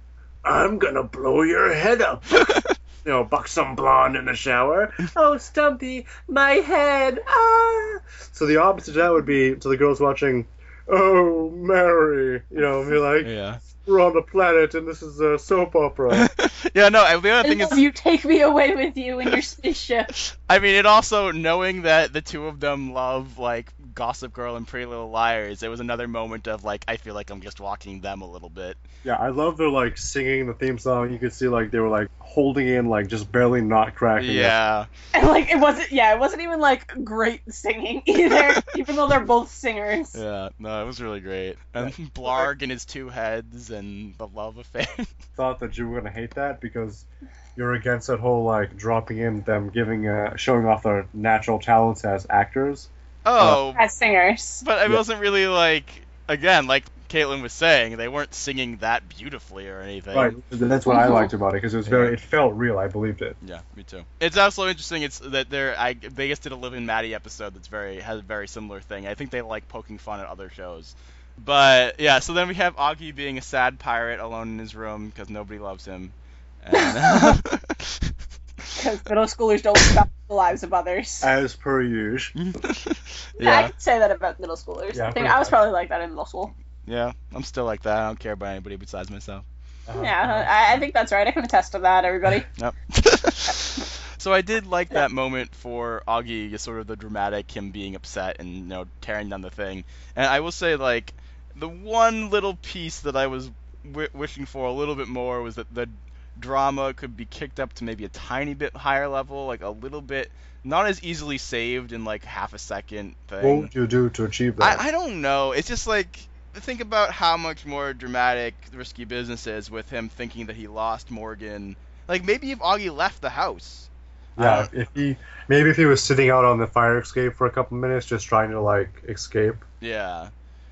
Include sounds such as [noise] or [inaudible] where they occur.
"I'm gonna blow your head up." you know, buck some blonde in the shower. Oh, Stumpy, my head! Ah. So the opposite of that would be to the girls watching. Oh, Mary! You know, be like, Yeah. [laughs] we're on a planet and this is a soap opera. yeah. No. I, the I other thing love is, you take me away with you in your spaceship. I mean, it also knowing that the two of them love like Gossip Girl and Pretty Little Liars. It was another moment of like, I feel like I'm just walking them a little bit. Yeah, I love their like singing the theme song. You could see like they were like holding in, like just barely not cracking. it. Yeah. And like it wasn't yeah, it wasn't even like great singing [laughs] either, even though they're both singers. Yeah. No, it was really great. And [laughs] Blarg and his two heads and the love affair. [laughs] Thought that you were gonna hate that because you're against that whole like dropping in them giving uh showing off their natural talents as actors. oh, As singers. But it Yeah. wasn't really like again, like Caitlin was saying, they weren't singing that beautifully or anything. Right. That's what I liked about it because it was very it felt real. I believed it. Yeah, me too. It's also interesting. It's that they're I they just did a Live and Maddie episode that's very has a very similar thing. I think they like poking fun at other shows. But yeah, so then we have Augie being a sad pirate alone in his room because nobody loves him. And, [laughs] Because middle schoolers don't stop the lives of others. As per usual. I yeah, could say that about middle schoolers. Yeah, I think pretty I was much. probably like that in middle school. yeah, I'm still like that. I don't care about anybody besides myself. [laughs] Oh, Uh, Yeah, I, I think that's right. I can attest to that, everybody. Nope. so I did like that moment for Augie, just sort of the dramatic him being upset and you know tearing down the thing. And I will say like the one little piece that I was w- wishing for a little bit more was that the drama could be kicked up to maybe a tiny bit higher level, like a little bit not as easily saved in like half a second thing. What would you do to achieve that? I, I don't know. It's just like think about how much more dramatic risky business is with him thinking that he lost Morgan. Like maybe if Augie left the house. yeah, if, if he maybe if he was sitting out on the fire escape for a couple minutes, just trying to like escape. Yeah.